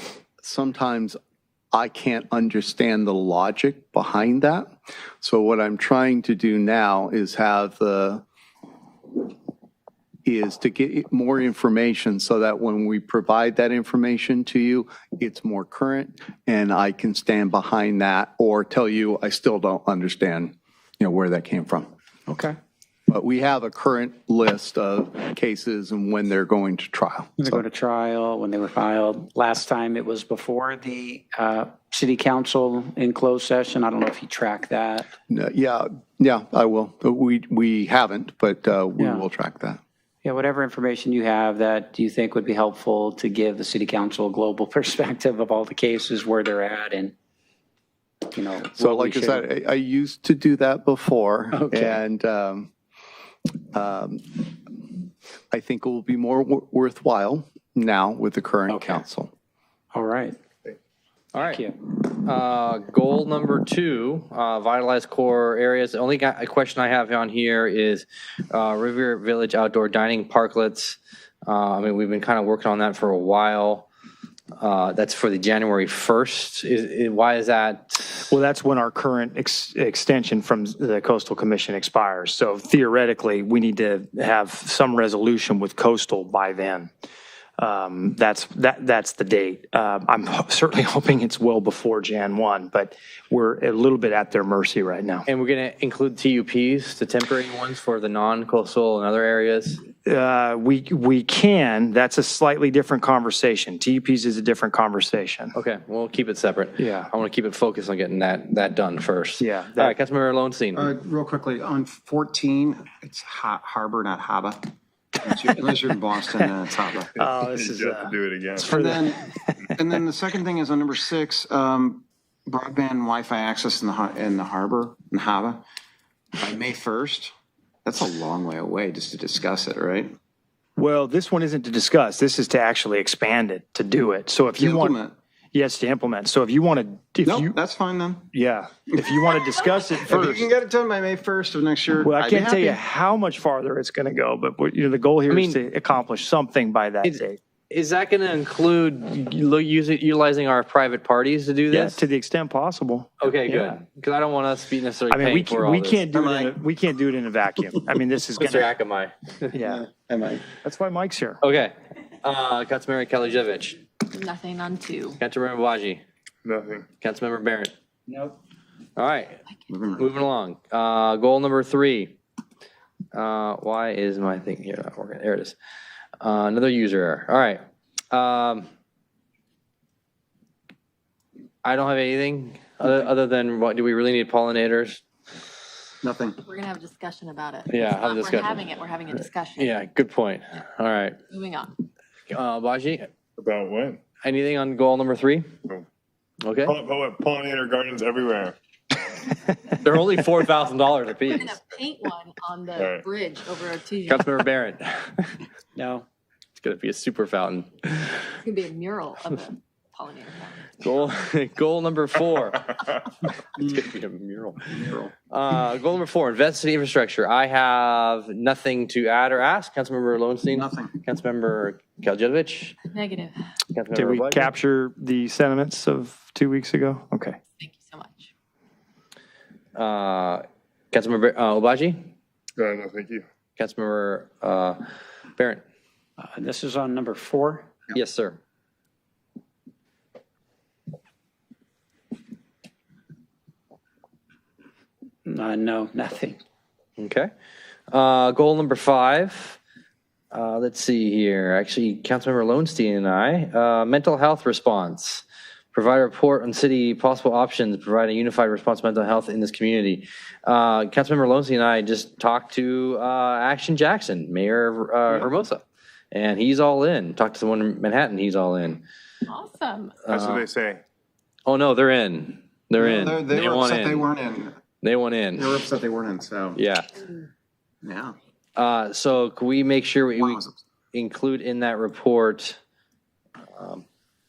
Sometimes I can't understand the logic behind that. So what I'm trying to do now is have the, is to get more information so that when we provide that information to you, it's more current and I can stand behind that or tell you I still don't understand, you know, where that came from. Okay. But we have a current list of cases and when they're going to trial. When they go to trial, when they were filed. Last time it was before the uh, city council in closed session. I don't know if you track that. No, Yeah, yeah, I will. But We, we haven't, but uh, we Yeah. will track that. Yeah, whatever information you have that you think would be helpful to give the city council a global perspective of all the cases, where they're at and, you know. So what we like I should- said, I, I used to do that before. Okay. And um, um, I think it will be more wor- worthwhile now with the current Okay. council. All right. All Thank right, you. uh, goal number two, uh, vitalize core areas. The only got- question I have on here is uh, Riviera Village outdoor dining parklets. Uh, I mean, we've been kind of working on that for a while. Uh, That's for the January 1st. Is- is- Why is that? Well, that's when our current ex- extension from the coastal commission expires. So theoretically, we need to have some resolution with coastal by then. Um, That's, that, that's the date. Uh, I'm ho- certainly hoping it's well before Jan 1, but we're a little bit at their mercy right now. And we're going to include TUPs, the temporary ones for the non-coastal and other areas? Uh, We, we can, that's a slightly different conversation. TUPs is a different conversation. Okay, we'll keep it separate. Yeah. I want to keep it focused on getting that, that done first. Yeah, All right, Councilmember Lowenstein. Uh, Real quickly, on 14, it's Ha- Harbor, not Harbor. Unless you're- Unless you're in Boston, then it's Harbor. Oh, this is, You have to uh, do it again. for And the- then, and then the second thing is on number six, um, broadband Wi-Fi access in the, har- in the harbor, in Hava, by May 1st. That's a long way away just to discuss it, right? well, this one isn't to discuss. This is to actually expand it, to do it. So if you want. Implement. Yes, to implement. So if you want to, if you, Nope, that's fine then. yeah, if you want to discuss it If you first, can get it done by May 1st of next year. well, I I'd be can't tell you happy. how much farther it's going to go, but what- you know, the goal here mean- is to accomplish something by that date. Is that going to include lo- using- utilizing our private parties to do Yes, this? to the extent possible. Okay, Yeah. good. Because I don't want us to be I necessarily mean, we paying for can't, all we this. can't do it. In a, Mike. we can't do it in a vacuum. I mean, this is going Mr. to, Akamai. yeah. Am I- That's why Mike's here. Okay. Uh, Councilmember Kalijevich, Nothing on two. Councilmember Baji, Nothing. Councilmember Barrett. Nope. All right, Moving right. moving along. Uh, goal number three. Uh, why is my thing here not working? There it is. Uh, another user error. All right. Um, I don't have anything other, other than what do we really need pollinators? Nothing. We're gonna have a discussion about it. Yeah, It's have a not- discussion. We're having it, we're having a discussion. Yeah, good point. All right. Moving on. Uh, Baji, About what? anything on goal number three? No. Okay. Poll- poll- Pollinator gardens everywhere. They're only four thousand dollars a We're piece. gonna paint one on the Alright. bridge over Artesian. It's Councilmember Barron, No. it's gonna be a super fountain. gonna be a mural of a pollinator. fountain. Goal, goal number four. It's gonna be a mural. Uh, goal number four: invest in infrastructure. I have nothing to add or ask. Councilmember Lowenstein. Nothing. Councilmember Kaljevich. Negative. Councilmember Did we White. capture the sentiments of two weeks ago? Okay. Thank you so much. Uh, Councilmember uh, Obaji. No, no, thank you. Councilmember uh, Barron. Uh, This is on number four. Yes, sir. Uh, No, nothing. Okay. Uh, goal number five. Uh, let's see here. Actually, Councilmember Lowenstein and I, uh, mental health response. Provide a report on city possible options, provide a unified response to mental health in this community. Uh, Councilmember Lowenstein and I just talked to uh, Action Jackson, Mayor uh, Hermosa, and he's all in. Talked to someone in Manhattan, he's all in. Awesome. Uh, That's what they say. Oh no, they're in. They're in. They're- They were want upset in. they weren't in. They want They were in. upset they weren't in, so, Yeah. yeah. Uh, so can we make sure we, One we was upset. include in that report